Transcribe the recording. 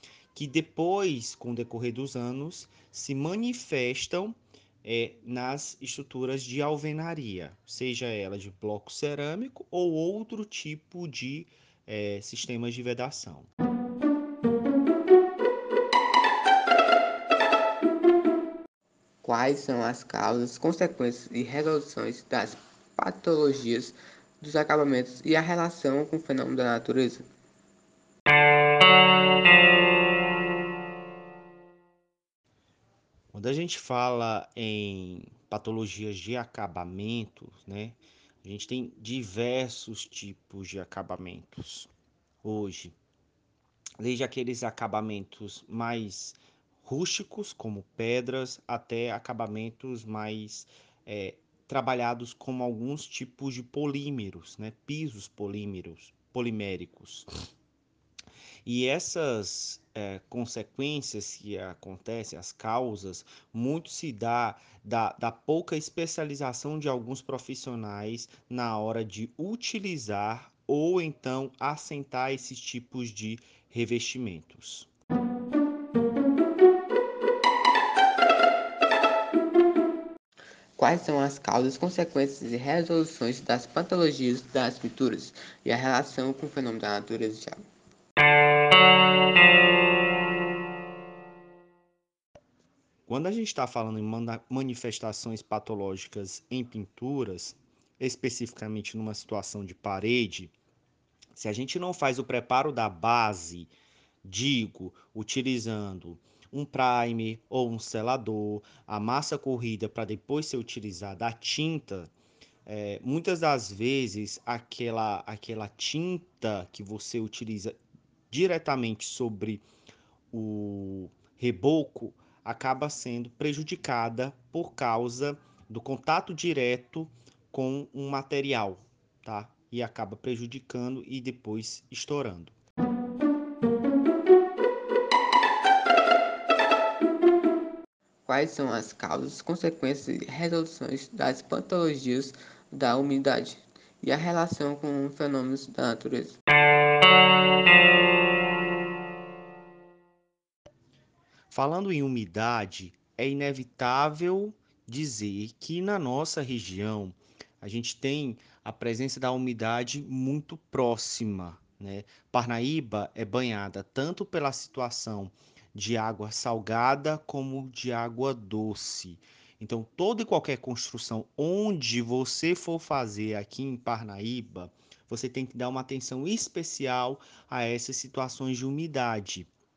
que depois, com o decorrer dos anos, se manifestam é, nas estruturas de alvenaria, seja ela de bloco cerâmico ou outro tipo de é, sistemas de vedação. Quais são as causas, consequências e resoluções das patologias dos acabamentos e a relação com o fenômeno da natureza? Quando a gente fala em patologias de acabamento, né, a gente tem diversos tipos de acabamentos hoje. Desde aqueles acabamentos mais rústicos, como pedras, até acabamentos mais é, trabalhados como alguns tipos de polímeros, né, pisos polímeros, poliméricos. E essas é, consequências que acontecem, as causas, muito se dá da, da pouca especialização de alguns profissionais na hora de utilizar ou então assentar esses tipos de revestimentos. Quais são as causas, consequências e resoluções das patologias das pinturas e a relação com o fenômeno da natureza? Quando a gente está falando em manifestações patológicas em pinturas, especificamente numa situação de parede, se a gente não faz o preparo da base, digo, utilizando um primer ou um selador, a massa corrida para depois ser utilizada a tinta, é, muitas das vezes aquela, aquela tinta que você utiliza diretamente sobre o reboco acaba sendo prejudicada por causa do contato direto com um material, tá? E acaba prejudicando e depois estourando. Quais são as causas, consequências e resoluções das patologias da umidade e a relação com fenômenos da natureza? Falando em umidade, é inevitável dizer que na nossa região a gente tem a presença da umidade muito próxima. Né? Parnaíba é banhada tanto pela situação de água salgada como de água doce. Então, toda e qualquer construção onde você for fazer aqui em Parnaíba, você tem que dar uma atenção especial a essas situações de umidade